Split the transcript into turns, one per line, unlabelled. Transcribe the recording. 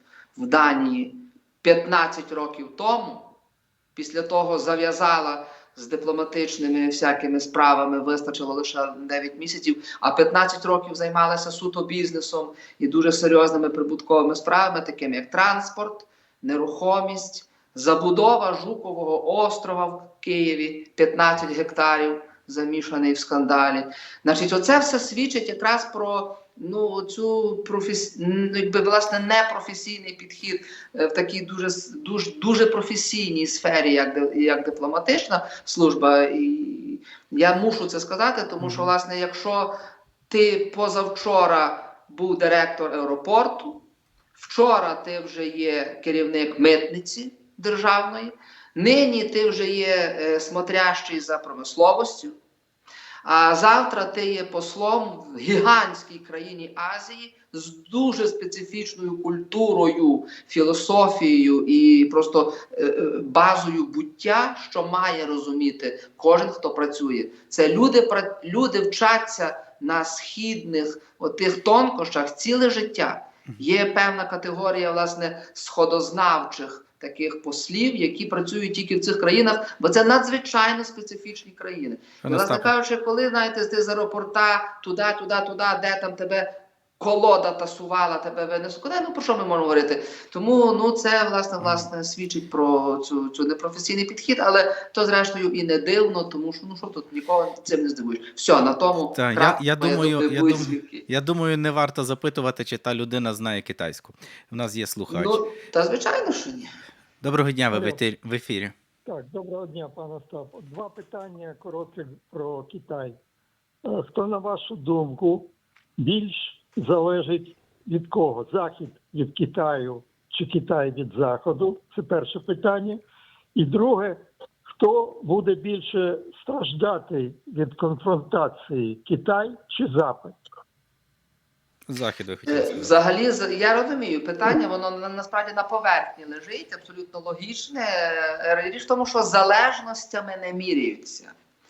в Данії 15 років тому. Після того зав'язала з дипломатичними всякими справами, вистачило лише 9 місяців, а 15 років займалася суто бізнесом і дуже серйозними прибутковими справами, такими як транспорт, нерухомість, забудова Жукового острова в Києві 15 гектарів, замішаний в скандалі. Значить, оце все свідчить якраз про ну, цю професі... якби, власне непрофесійний підхід е, в такій дуже, дуже, дуже професійній сфері, як, як дипломатична служба. І я мушу це сказати, тому що, власне, якщо ти позавчора був директор аеропорту, вчора ти вже є керівник митниці державної, нині ти вже є е, смотрящий за промисловістю. А завтра ти є послом в гігантській країні Азії з дуже специфічною культурою, філософією і просто е, е, базою буття, що має розуміти кожен, хто працює. Це люди, люди вчаться на східних отих тонкощах ціле життя. Є певна категорія власне сходознавчих таких послів, які працюють тільки в цих країнах, бо це надзвичайно специфічні країни. Власне кажучи, коли знаєте, ти з аеропорта туди, туди, туди, де там тебе колода тасувала, тебе винесу. Ну про що ми можемо говорити? Тому ну це власне власне свідчить про цю, цю непрофесійний підхід, але то зрештою і не дивно, тому що ну що тут нікого цим не здивуєш. Все на тому
Та, я- я думаю,
думаю,
я думаю. Я думаю, не варто запитувати, чи та людина знає китайську. У нас є слухач.
Ну та звичайно, що ні.
Доброго дня, ви в ефірі.
Так, доброго дня, пане Остап. Два питання коротких про Китай. Е, Хто, на вашу думку, більш залежить від кого? Захід від Китаю чи Китай від Заходу? Це перше питання. І друге, хто буде більше страждати від конфронтації Китай чи Запад?
Захід ви хотіли
Е. Взагалі, я розумію питання, воно насправді на поверхні лежить, абсолютно логічне. Е, Річ в тому, що залежностями не міряються.